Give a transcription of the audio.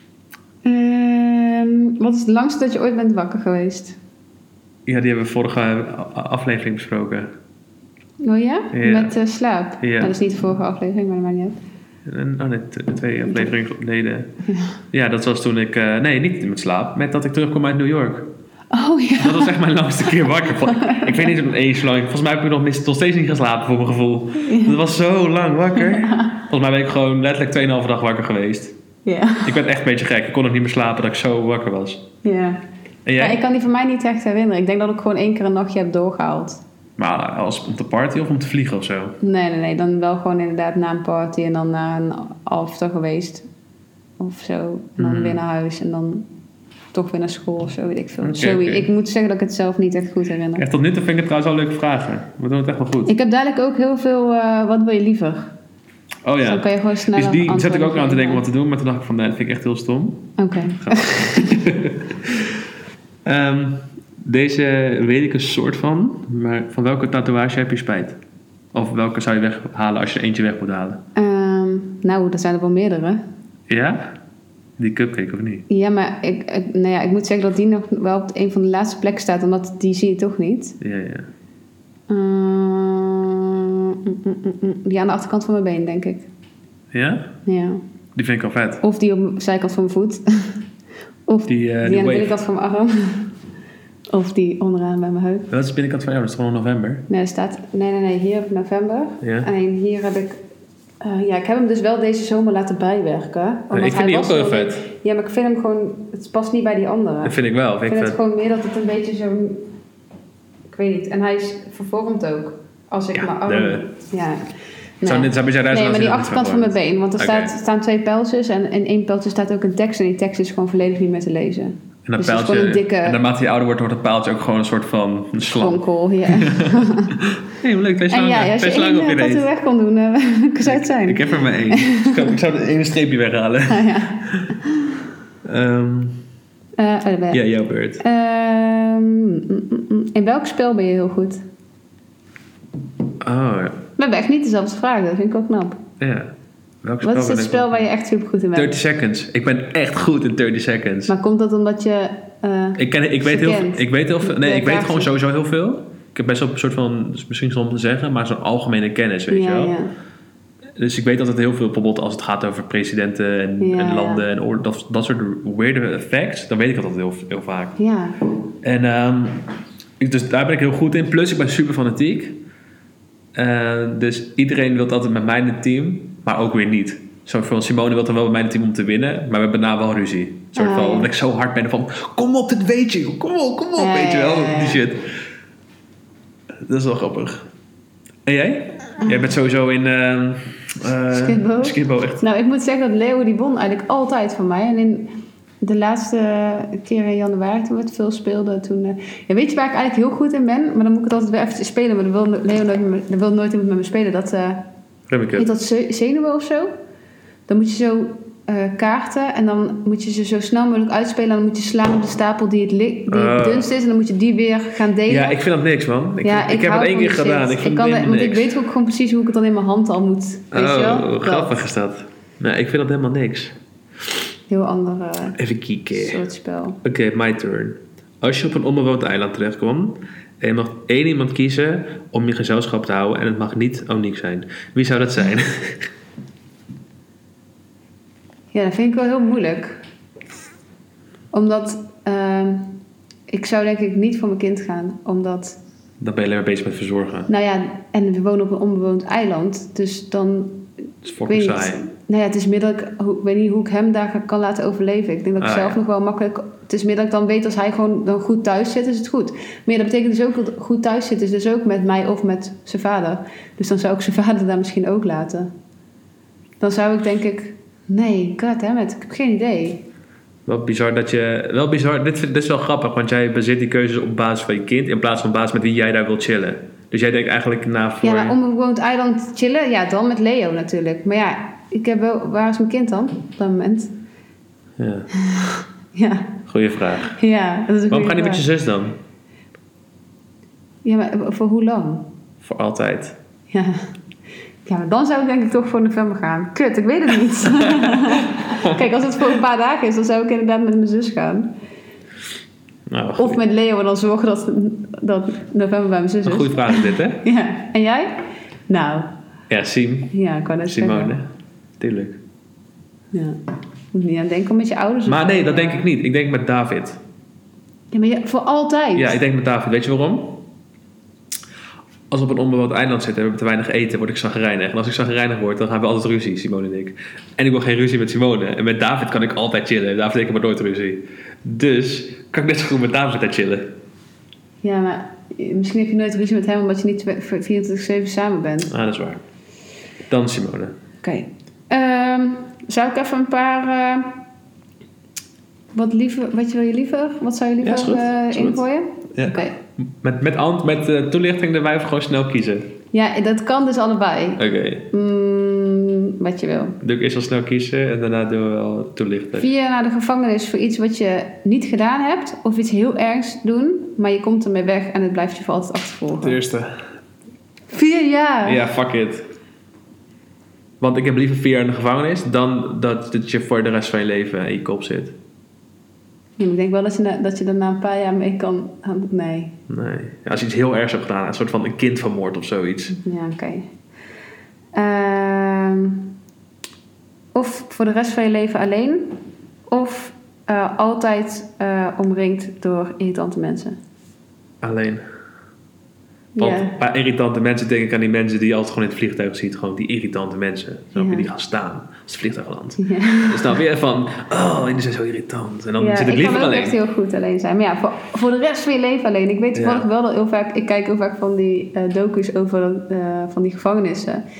Ehm, wat is het langste dat je ooit bent wakker geweest? Ja, die hebben we vorige a- a- aflevering besproken. Oh ja? Ja. Met eh, slaap? Ja. Nou, dat is niet de vorige aflevering, maar dat maakt niet uit. En- Oh nee, t- twee afleveringen geleden. Ja, dat was toen ik... eh, nee, niet met slaap. Met dat ik terugkwam uit New York. Oh ja. Dat was echt mijn langste keer wakker. Van- Ik weet niet of het eens zo lang... Volgens mij heb ik nog, mis, nog steeds niet geslapen voor mijn gevoel. Dat was zo lang wakker. Volgens mij ben ik gewoon letterlijk 2,5 dag wakker geweest. Ja. Ik werd echt een beetje gek. Ik kon nog niet meer slapen dat ik zo wakker was. Ja. En Ja, jij? ik kan die van mij niet echt herinneren. Ik denk dat ik gewoon één keer een nachtje heb doorgehaald. Maar als om te party of om te vliegen of zo? Nee, nee, nee. Dan wel gewoon inderdaad na een party en dan naar een after geweest. Of zo. En dan Mhm. weer naar huis en dan toch weer naar school of zo, weet ik veel. Oké, Sorry, oké. ik moet zeggen dat ik het zelf niet echt goed herinner. Echt tot nu toe vind ik het trouwens wel leuke vragen. We doen het echt wel goed. Ik heb dadelijk ook heel veel, eh, wat wil je liever? Oh Dus dan ja. kan je gewoon sneller Dus die zat ik antwoorden ook aan te denken wat geven. te doen, maar toen dacht ik van nee, dat vind ik echt heel stom. Oké. Ehm, deze weet ik een soort van, maar van welke tatoeage heb je spijt? Of welke zou je weghalen als je er eentje weg moet halen? Ehm, nou, er zijn er wel meerdere. Ja? Die cupcake of niet? Ja, maar ik, ik- nou ja, ik moet zeggen dat die nog wel op een van de laatste plekken staat, omdat die zie je toch niet. Ja, ja. Ehm, mm, mm, mm, mm. die aan de achterkant van mijn been, denk ik. Ja? Ja. Die vind ik al vet. Of die op de zijkant van mijn voet. of die, Die, eh, die aan de wave. binnenkant van mijn arm. of die onderaan bij mijn heup. Dat is de binnenkant van jou, dat is gewoon november. Nee, er staat... Nee, nee, nee. Hier heb ik november. Ja. En hier heb ik... eh, ja, ik heb hem dus wel deze zomer laten bijwerken. omdat ik vind hij die was ook wel nog vet. niet- Ja, maar ik vind hem gewoon... Het past niet bij die andere. Dat vind ik wel. Ik Vind ik vind het vet. gewoon meer dat het een beetje zo'n... Ik weet niet. En hij is vervormd ook. Als ik Ja, mijn arm... de- Ja. Zou, Nee. dit- zou bij jou Nee, maar ruizen als die je dat niet achterkant van zou mijn worden? been. Want er Oké. staat, staan twee pijltjes en in één pijltje staat ook een tekst. En die tekst is gewoon volledig niet meer te lezen. En dat Dus het is pijltje. gewoon een dikke- En naarmate je ouder wordt, wordt dat pijltje ook gewoon een soort van een slang. Kronkel, ja. Hé, hey, leuk. Twee en slangen. ja, als je twee één slangen op eh, je tattoo reet. weg kon doen, eh, welke zou het zijn? Ik heb er maar één. Dus ik, zou- ik zou er één streepje weghalen. Ah, ja. Ehm, Eh, oh, daar ben ik. ja, jouw beurt. Ehm, mm, mm, mm. in welk spel ben je heel goed? Oh, ja. We hebben echt niet dezelfde vraag, dat vind ik ook knap. ja. Welk Wat is ben het ik spel op? waar je echt super goed in bent? 30 seconds. Ik ben echt goed in 30 seconds. Maar komt dat omdat je... eh, Ik, ken, ik, weet Ze heel, kent. ik weet heel veel. Nee, De ik weet vraag gewoon is- sowieso heel veel. Ik heb best wel een soort van, is misschien soms te zeggen, maar zo'n algemene kennis, weet ja, je wel. ja. Dus ik weet altijd heel veel, bijvoorbeeld als het gaat over presidenten en, Ja, en ja. landen en oor- dat, dat soort weirde facts, dan weet ik altijd heel, heel vaak. Ja. En ehm, ik, dus daar ben ik heel goed in. Plus, ik ben super fanatiek. Eh, dus iedereen wil altijd met mij in het team, maar ook weer niet. Zo van Simone wil dan wel met mij in het team om te winnen, maar we hebben daarna wel ruzie. Soort Ah, van, ja. Omdat ik zo hard ben van: kom op, dit weet je, kom op, kom op, Ja, weet je ja, wel, ja, ja. die shit. Dat is wel grappig. En jij? Jij bent sowieso in ehm eh, Skipbo. Skipbo echt. Nou, ik moet zeggen dat Leo die won eigenlijk altijd van mij. En in de laatste keer in januari, toen we het veel speelden, toen... eh, ja, weet je waar ik eigenlijk heel goed in ben? Maar dan moet ik het altijd weer even spelen. Maar dan wil Leo nooit, met me- dan wil nooit iemand met me spelen. Dat, eh heet Rummikub. dat ze- zenuwen of zo? Dan moet je zo eh, kaarten en dan moet je ze zo snel mogelijk uitspelen. En dan moet je slaan op de stapel die het, li- die het Oh. dunst is. En dan moet je die weer gaan delen. Ja, ik vind dat niks, man. Ik, Ja, ik, heb hou het van één keer die shit. gedaan. Ik vind kan het dat- helemaal Want ik niks. weet ook gewoon precies hoe ik het dan in mijn hand al moet. Weet je wel? oh, Dat. grappig is dat. Nee, ik vind dat helemaal niks. Heel ander eh, Even kieken. Oké, soort spel. my turn. Als je op een onbewoond eiland terechtkomt en je mag één iemand kiezen om je gezelschap te houden en het mag niet uniek zijn, wie zou dat zijn? Ja, dat vind ik wel heel moeilijk. Omdat ehm, ik zou denk ik niet voor mijn kind gaan. Omdat, Dan ben je alleen maar bezig met verzorgen. nou ja, en we wonen op een onbewoond eiland. Dus dan, Dat is ik weet fucking niet. saai. Nou ja, het is meer dat ik, hoe- ik weet niet hoe ik hem daar kan laten overleven. Ik denk dat ik Ah, zelf ja. nog wel makkelijk... Het is meer dat ik dan weet als hij gewoon dan goed thuis zit, is het goed. Maar ja, dat betekent dus ook dat goed thuis zit is dus ook met mij of met zijn vader. Dus dan zou ik zijn vader daar misschien ook laten. Dan zou ik denk ik... Nee, god damn it, ik heb geen idee. Wel bizar dat je. Wel bizar. Dit, vind- dit is wel grappig, want jij bezit die keuzes op basis van je kind in plaats van op basis met wie jij daar wilt chillen. Dus jij denkt eigenlijk na voor. Ja, maar om een bewoond eiland te chillen, ja, dan met Leo natuurlijk. Maar ja, ik heb wel, waar is mijn kind dan op dat moment? Ja, Ja, goeie vraag. ja dat is een Waarom ga je goeie niet met je vraag. zus dan? Ja, maar voor hoe lang? Voor altijd. Ja. ja, maar dan zou ik denk ik toch voor november gaan. Kut, ik weet het niet. Kijk, als het voor een paar dagen is, dan zou ik inderdaad met mijn zus gaan. Nou, goeie- Of met Leo en dan zorgen dat, dat november bij mijn zus Een is. goede vraag is dit, hè? Ja, en jij? Nou, Ja, Sim. ja, ik kan het Simone. Tuurlijk. Ja. Moet niet aan denken om met je ouders. of Maar zo. nee, dat denk ik niet. Ik denk met David. Ja, maar je- voor altijd. Ja, ik denk met David. Weet je waarom? Als we op een onbewoond eiland zitten en we hebben te weinig eten, word ik zagrijnig. En als ik zagrijnig word, dan gaan we altijd ruzie, Simone en ik. En ik wil geen ruzie met Simone. En met David kan ik altijd chillen. David en ik hebben nooit ruzie. Dus kan ik net zo goed met David daar chillen. Ja, maar misschien heb je nooit ruzie met hem omdat je niet 24-7 samen bent. Ah, dat is waar. Dan Simone. Oké. Ehm, zou ik even een paar. eh, wat, liever, wat wil je liever? Wat zou je Ja, is liever goed. eh, Is goed. ingooien? Ja. Oké. Met, met, ant, met eh, toelichting erbij of gewoon snel kiezen? Ja, dat kan dus allebei. Oké. Mm, wat je wil. Doe ik eerst wel snel kiezen en daarna doen we wel toelichten. Vier naar de gevangenis voor iets wat je niet gedaan hebt. Of iets heel ergs doen, maar je komt ermee weg en het blijft je voor altijd achtervolgen. eerste. Vier, Vier jaar. Ja, fuck it. Want ik heb liever vier jaar in de gevangenis dan dat het je voor de rest van je leven in je kop zit. Ja, maar Ik denk wel dat je, na- dat je er na een paar jaar mee kan. Nee. Nee. Ja, als je iets heel ergs hebt gedaan, een soort van een kind vermoord of zoiets. Ja, oké. Ehm, of voor de rest van je leven alleen. Of eh, altijd eh, omringd door irritante mensen. Alleen. Ja. Want bij irritante mensen denk ik aan die mensen die je altijd gewoon in het vliegtuig ziet. Gewoon die irritante mensen. Snap je? Ja. Die gaan staan als het vliegtuig landt. Ja. Dan snap je van, oh, die zijn zo irritant. En dan ja, zit ik liever kan ook alleen. echt heel goed alleen zijn. Maar ja, voor, voor de rest van je leven alleen. Ik weet Ja. toevallig wel dat heel vaak... Ik kijk heel vaak van die eh, docu's over eh, van die gevangenissen.